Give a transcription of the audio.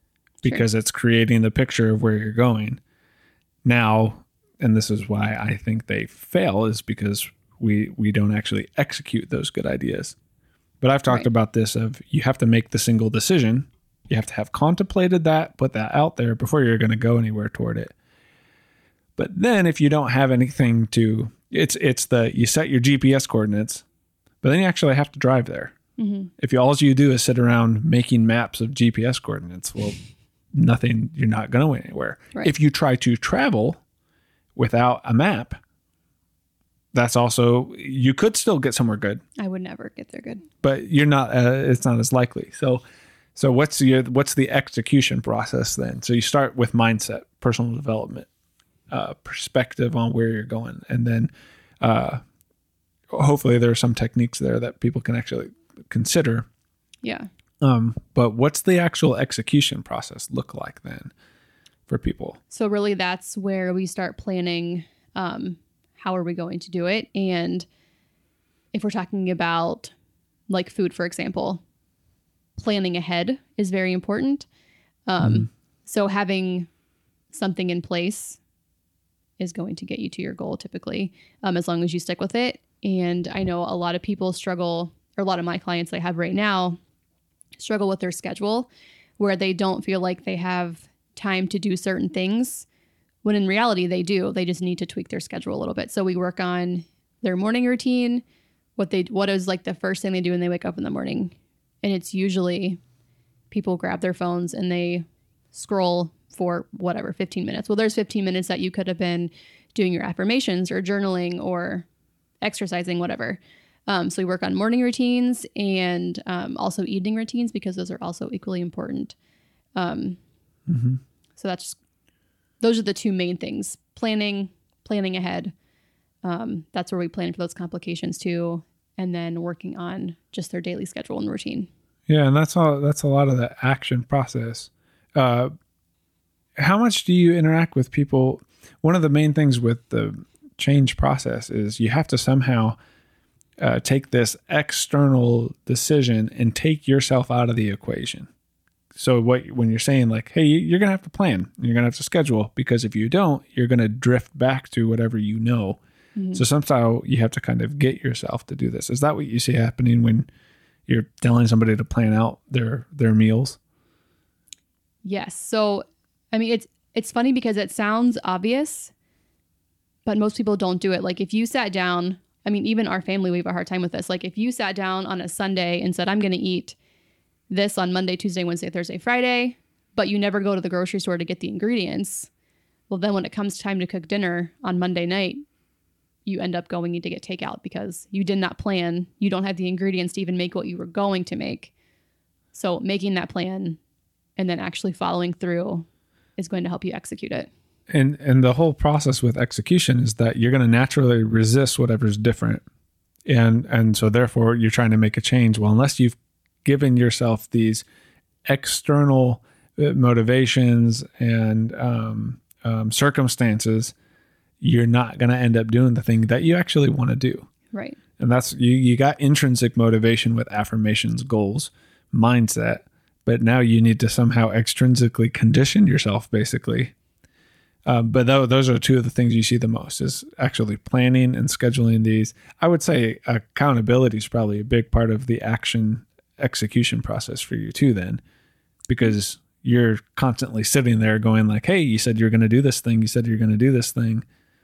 because it's creating the picture of where you're going. Now, and this is why I think they fail is because we we don't actually execute those good ideas. But I've talked Right. about this of you have to make the single decision. You have to have contemplated that, put that out there before you're going to go anywhere toward it. But then if you don't have anything to it's it's the you set your GPS coordinates, but then you actually have to drive there. Mhm. If you, all you do is sit around making maps of GPS coordinates, well, nothing. You're not going anywhere. Right. If you try to travel without a map, that's also you could still get somewhere good, i would never get there good but you're not. Uh, it's not as likely. So, so what's your what's the execution process then? So you start with mindset, personal development, uh, perspective on where you're going, and then uh, hopefully there are some techniques there that people can actually consider. yeah Um, but what's the actual execution process look like then for people? So really that's where we start planning um, how are we going to do it and if we're talking about like food for example planning ahead is very important. Um, so having something in place is going to get you to your goal typically um, as long as you stick with it. And i know a lot of people struggle or a lot of my clients i have right now struggle with their schedule where they don't feel like they have time to do certain things when in reality they do. They just need to tweak their schedule a little bit. So we work on their morning routine what they what is like the first thing they do when they wake up in the morning and it's usually people grab their phones and they scroll for whatever 15 minutes. Well there's 15 minutes that you could have been doing your affirmations or journaling or exercising whatever. Um, so we work on morning routines and um, also evening routines because those are also equally important. Um, Mm-hmm. so that's just, those are the two main things: planning, planning ahead. Um, that's where we plan for those complications too, and then working on just their daily schedule and routine. Yeah, and that's all. That's a lot of the action process. Uh, how much do you interact with people? One of the main things with the change process is you have to somehow uh, take this external decision and take yourself out of the equation. So what when you're saying like, hey, you're gonna have to plan, you're gonna have to schedule because if you don't, you're gonna drift back to whatever you know. Mm-hmm. So somehow you have to kind of get yourself to do this. Is that what you see happening when you're telling somebody to plan out their their meals? Yes. So, I mean, it's it's funny because it sounds obvious, but most people don't do it. Like if you sat down, I mean, even our family, we have a hard time with this. Like if you sat down on a Sunday and said, "I'm going to eat this on Monday, Tuesday, Wednesday, Thursday, Friday," but you never go to the grocery store to get the ingredients, well, then when it comes time to cook dinner on Monday night, you end up going to get takeout because you did not plan. You don't have the ingredients to even make what you were going to make. So making that plan and then actually following through is going to help you execute it. And and the whole process with execution is that you're going to naturally resist whatever's different. And and so therefore you're trying to make a change. Well, unless you've given yourself these external uh, motivations and um, um, circumstances, you're not going to end up doing the thing that you actually want to do. Right. And that's you you got intrinsic motivation with affirmations, goals, mindset, but now you need to somehow extrinsically condition yourself basically. Um, but though those are two of the things you see the most is actually planning and scheduling these. I would say accountability is probably a big part of the action execution process for you too then because you're constantly sitting there going like hey you said you're going to do this thing you said you're going to do this thing